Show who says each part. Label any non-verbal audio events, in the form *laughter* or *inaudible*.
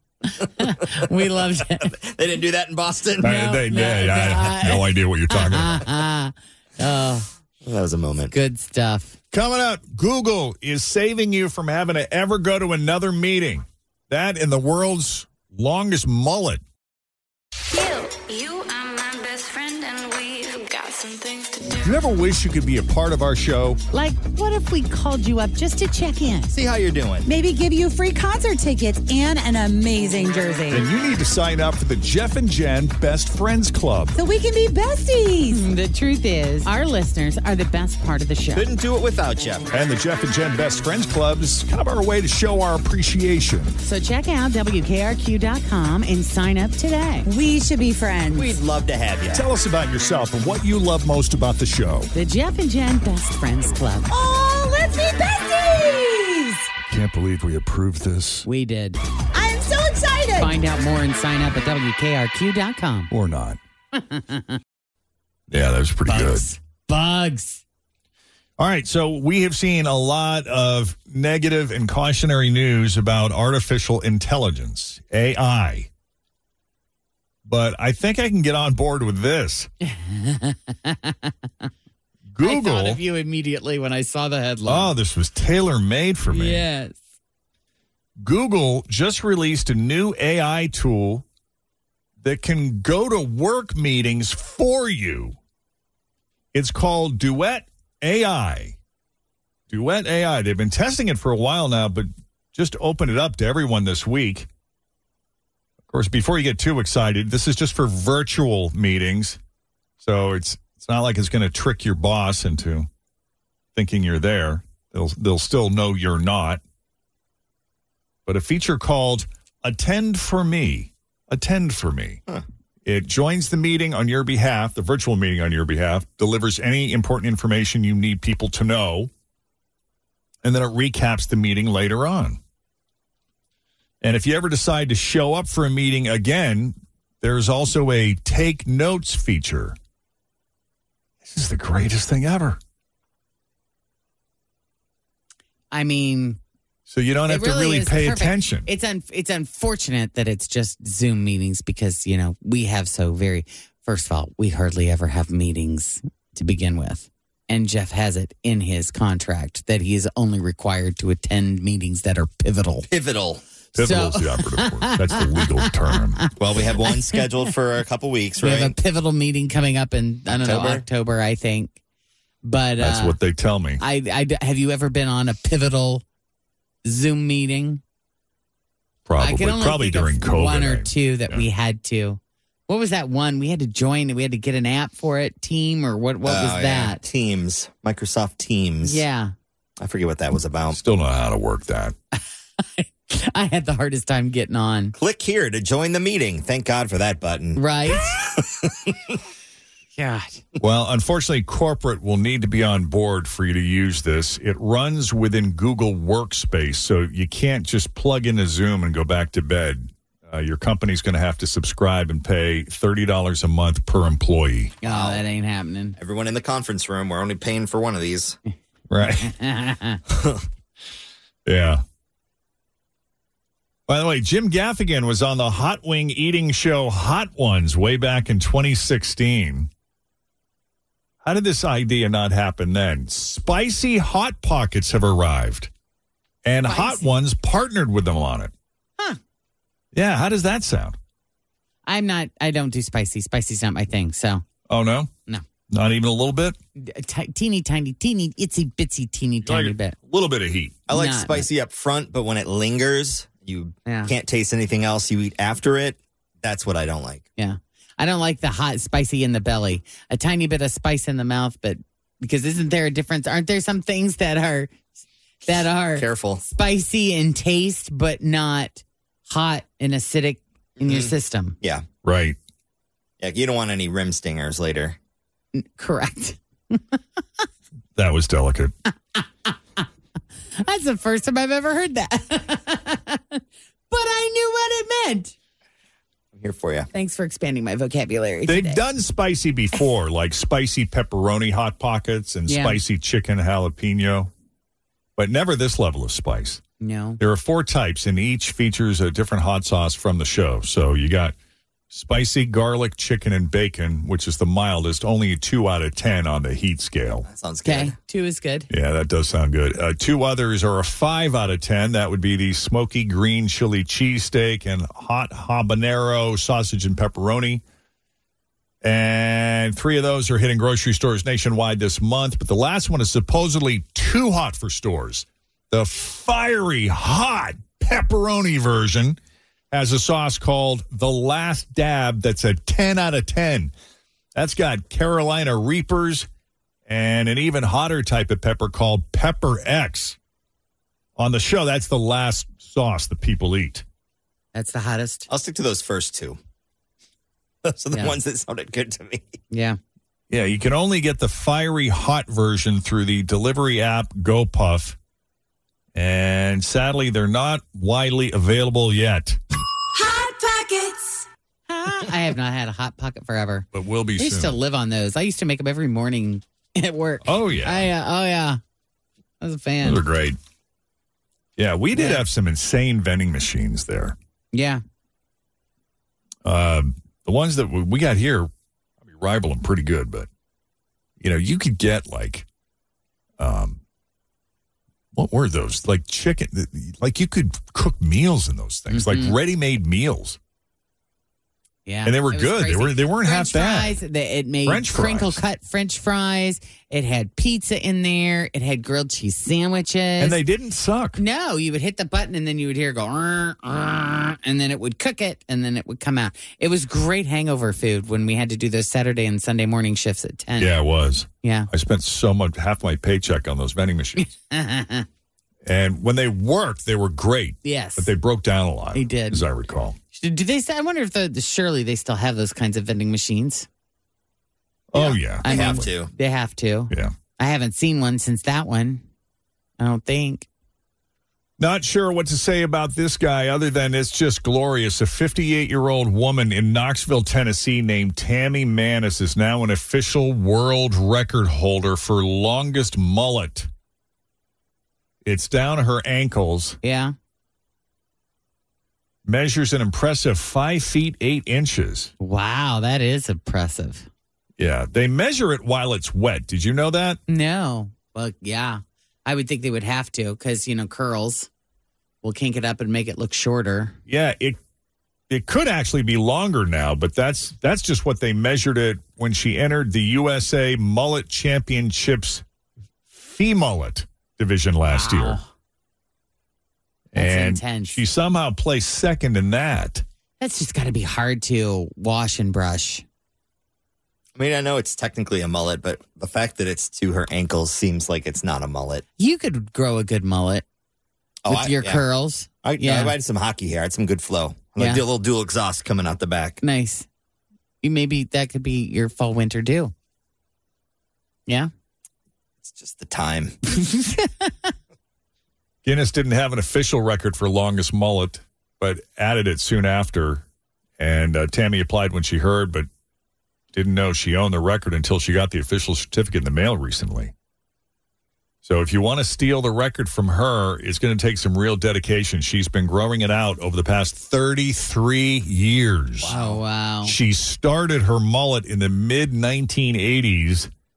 Speaker 1: we loved it.
Speaker 2: They didn't do that in Boston.
Speaker 3: I- Uh, they
Speaker 1: no,
Speaker 3: did. I have
Speaker 1: no. Uh-uh.
Speaker 3: no idea what you're talking about.
Speaker 1: oh,
Speaker 2: That was a moment.
Speaker 1: good stuff.
Speaker 3: Coming up, Google is saving you from having to ever go to another meeting. That and the world's longest mullet.
Speaker 4: You are my best friend, and we've got some things to do.
Speaker 3: Do you ever wish you could be a part of our show?
Speaker 5: Like, what if we called you up just to check in?
Speaker 2: See how you're doing.
Speaker 5: Maybe give you free concert tickets and an amazing jersey.
Speaker 3: Then you need to sign up for the Jeff and Jen Best Friends Club.
Speaker 5: So we can be besties.
Speaker 1: The truth is, our listeners are the best part of the show.
Speaker 2: Couldn't do it without you.
Speaker 3: And the Jeff and Jen Best Friends Club is kind of our way to show our appreciation.
Speaker 1: So check out WKRQ.com and sign up today.
Speaker 5: We should be friends.
Speaker 2: We'd love to have you.
Speaker 3: Tell us about yourself and what you love most about the show.
Speaker 1: The Jeff and Jen Best Friends Club.
Speaker 5: oh, let's be besties!
Speaker 3: Can't believe we approved this
Speaker 1: We did.
Speaker 5: I'm so excited.
Speaker 1: Find out more and sign up at WKRQ.com.
Speaker 3: or not. yeah, that was pretty good.
Speaker 1: Bugs.
Speaker 3: All right, so we have seen a lot of negative and cautionary news about artificial intelligence, AI.
Speaker 1: *laughs*
Speaker 3: But I think I can get on board with this.
Speaker 1: I
Speaker 3: Google.
Speaker 1: thought of you immediately when I saw the headline.
Speaker 3: Oh, this was tailor made for me.
Speaker 1: Yes.
Speaker 3: Google just released a new AI tool that can go to work meetings for you. It's called Duet AI. Duet AI. They've been testing it for a while now, but just opened it up to everyone this week. Of course, before you get too excited, this is just for virtual meetings. So it's it's not like it's going to trick your boss into thinking you're there. They'll they'll still know you're not but a feature called Attend for Me. Attend for Me. It joins the meeting on your behalf, the virtual meeting on your behalf, delivers any important information you need people to know, and then it recaps the meeting later on. And if you ever decide to show up for a meeting again, there's also a take notes feature. This is the greatest thing ever.
Speaker 1: I mean,
Speaker 3: So you don't
Speaker 1: It
Speaker 3: have to really
Speaker 1: is
Speaker 3: pay
Speaker 1: perfect.
Speaker 3: attention.
Speaker 1: It's un- it's unfortunate that it's just Zoom meetings because you know we have so very. First of all, we hardly ever have meetings to begin with, and Jeff has it in his contract that he is only required to attend meetings that are pivotal.
Speaker 2: Pivotal.
Speaker 1: Pivotal is So- the
Speaker 3: operative word. That's the legal
Speaker 1: *laughs*
Speaker 3: term.
Speaker 2: Well, we have one scheduled for a couple weeks,
Speaker 1: We have
Speaker 2: right?
Speaker 1: a pivotal meeting coming up in I don't know
Speaker 2: October?
Speaker 1: October, I think. But
Speaker 3: That's
Speaker 1: uh,
Speaker 3: what they tell me.
Speaker 1: I, I d- have you ever been on a pivotal Zoom meeting? I
Speaker 3: Probably,
Speaker 1: can only
Speaker 3: probably
Speaker 1: think
Speaker 3: during
Speaker 1: of
Speaker 3: COVID.
Speaker 1: one or
Speaker 3: I-
Speaker 1: two that
Speaker 3: yeah.
Speaker 1: we had to. What was that one we had to join? We had to get an app for it, Team or what? What was
Speaker 2: Oh, yeah.
Speaker 1: that?
Speaker 2: Teams, Microsoft Teams.
Speaker 1: Yeah,
Speaker 2: I forget what that was about.
Speaker 3: Still know how to work
Speaker 1: *laughs*
Speaker 3: that.
Speaker 1: I had the hardest time getting on.
Speaker 2: Click here to join the meeting. Thank God for that button.
Speaker 1: Right? God,
Speaker 3: Well, unfortunately, corporate will need to be on board for you to use this. It runs within Google Workspace, so you can't just plug into Zoom and go back to bed. Uh, your company's going to have to subscribe and pay $30 a month per employee.
Speaker 1: oh, that ain't happening.
Speaker 2: Everyone in the conference room, we're only paying for one of these.
Speaker 1: *laughs*
Speaker 3: Right. *laughs* Yeah. By the way, Jim Gaffigan was on the hot wing eating show Hot Ones way back in 2016. How did this idea not happen then? Spicy Hot Pockets have arrived, and Hot Ones partnered with them on it.
Speaker 1: Huh.
Speaker 3: Yeah, how does that sound?
Speaker 1: I'm not. I don't do spicy. Spicy's not my thing. So
Speaker 3: Oh, no?
Speaker 1: No.
Speaker 3: Not even a little bit?
Speaker 1: a ti- teeny tiny, teeny itsy bitsy, teeny tiny bit.
Speaker 3: A little bit of heat.
Speaker 2: I like
Speaker 1: Not-
Speaker 2: spicy up front, but when it lingers, you
Speaker 1: Yeah.
Speaker 2: can't taste anything else you eat after it. That's what I don't like.
Speaker 1: Yeah. I don't like the hot spicy in the belly. A tiny bit of spice in the mouth, but because isn't there a difference? Aren't there some things that are that are
Speaker 2: Careful.
Speaker 1: spicy in taste but not hot and acidic in your
Speaker 3: Mm-hmm.
Speaker 2: Mhm.
Speaker 1: system?
Speaker 2: Yeah.
Speaker 3: Right.
Speaker 2: Yeah. You don't want any rim stingers later.
Speaker 1: Correct.
Speaker 3: That was delicate.
Speaker 1: *laughs* That's the first time I've ever heard that. *laughs* but I knew what it meant.
Speaker 2: I'm here for you.
Speaker 1: Thanks for expanding my vocabulary.
Speaker 3: They've
Speaker 1: today.
Speaker 3: done spicy before, like spicy pepperoni hot pockets and
Speaker 1: Yeah.
Speaker 3: spicy chicken jalapeno, but never this level of spice.
Speaker 1: No.
Speaker 3: There are four types, and each features a different hot sauce from the show. So you got spicy garlic chicken and bacon, which is the mildest, only a two out of 10 on the heat scale.
Speaker 2: That sounds good.
Speaker 1: Okay. Two is good.
Speaker 3: Yeah, that does sound good. Uh, two others are a five out of 10. That would be the smoky green chili cheesesteak and hot habanero sausage and pepperoni. And three of those are hitting grocery stores nationwide this month. But the last one is supposedly too hot for stores. The fiery hot pepperoni version has a sauce called the last dab that's a 10 out of 10. That's got Carolina Reapers and an even hotter type of pepper called Pepper X. On the show, that's the last sauce that people eat.
Speaker 1: That's the hottest.
Speaker 2: I'll stick to those first two. *laughs* Those are the
Speaker 1: Yeah.
Speaker 2: ones that sounded good to me.
Speaker 3: *laughs*
Speaker 1: Yeah.
Speaker 3: Yeah, you can only get the fiery hot version through the delivery app GoPuff. And sadly, they're not widely available yet,
Speaker 4: Hot pockets.
Speaker 1: Ah, I have not had a hot pocket forever.
Speaker 3: but will be
Speaker 1: I used to
Speaker 3: soon.
Speaker 1: live on those. I used to make them every morning *laughs* at work.
Speaker 3: Oh, yeah.
Speaker 1: I, uh, oh yeah, I was a fan.
Speaker 3: Those are great. Yeah, we did
Speaker 1: Yeah.
Speaker 3: have some insane vending machines there.
Speaker 1: Yeah,
Speaker 3: Um, the ones that we we got here, I mean, rival them pretty good, but You know, you could get like, um, what were those? Like chicken. Like you could cook meals in those things, like ready-made meals.
Speaker 1: Mm-hmm. Yeah,
Speaker 3: And they were
Speaker 1: it was
Speaker 3: good. They
Speaker 1: crazy.
Speaker 3: were- they weren't half
Speaker 1: French
Speaker 3: bad.
Speaker 1: Fries, they- it made
Speaker 3: French
Speaker 1: crinkle
Speaker 3: fries.
Speaker 1: cut French fries. It had pizza in there. It had grilled cheese sandwiches,
Speaker 3: And they didn't suck.
Speaker 1: No, you would hit the button and then you would hear it go, "Rrr, rrr," and then it would cook it and then it would come out. It was great hangover food when we had to do those Saturday and Sunday morning shifts at ten.
Speaker 3: Yeah, it was.
Speaker 1: Yeah.
Speaker 3: I spent so much, half my paycheck on those vending
Speaker 1: *laughs*
Speaker 3: machines.
Speaker 1: Yeah.
Speaker 3: and when they worked, they were great.
Speaker 1: Yes.
Speaker 3: But they broke down a lot.
Speaker 1: They did.
Speaker 3: As I recall.
Speaker 1: Do they? Say, I wonder if the, the surely they still have those kinds of vending machines.
Speaker 3: Oh, yeah.
Speaker 1: I have to. They have to.
Speaker 3: Yeah.
Speaker 1: I haven't seen one since that one. I don't think.
Speaker 3: Not sure what to say about this guy other than it's just glorious. A 58 year old woman in Knoxville, Tennessee, named Tammy Manis, is now an official world record holder for longest mullet. It's down to her ankles,
Speaker 1: Yeah.
Speaker 3: measures an impressive five feet, eight inches.
Speaker 1: Wow, that is impressive.
Speaker 3: Yeah, they measure it while it's wet. Did you know that?
Speaker 1: No. Well, yeah. I would think they would have to because, you know, curls will kink it up and make it look shorter.
Speaker 3: Yeah, it it could actually be longer now, but that's that's just what they measured it when she entered the USA Mullet Championships femullet division last year.
Speaker 1: That's
Speaker 3: and
Speaker 1: intense.
Speaker 3: she somehow placed second in that.
Speaker 1: That's just got to be hard to wash and brush.
Speaker 2: I mean, I know it's technically a mullet, but the fact that it's to her ankles seems like it's not a mullet. Oh,
Speaker 1: You could grow a good mullet
Speaker 3: Oh,
Speaker 1: with
Speaker 2: I-
Speaker 1: your
Speaker 2: yeah.
Speaker 1: curls.
Speaker 2: I,
Speaker 1: yeah.
Speaker 2: I had some hockey hair. I had some good flow. I
Speaker 1: Yeah.
Speaker 2: like the little dual exhaust coming out the back.
Speaker 1: nice. You maybe that could be your fall winter do. Yeah.
Speaker 2: It's just the time.
Speaker 3: Guinness didn't have an official record for longest mullet, but added it soon after. And uh, Tammy applied when she heard, but didn't know she owned the record until she got the official certificate in the mail recently. So if you want to steal the record from her, it's going to take some real dedication. She's been growing it out over the past 33 years.
Speaker 1: Oh, wow.
Speaker 3: She started her mullet in the mid 1980s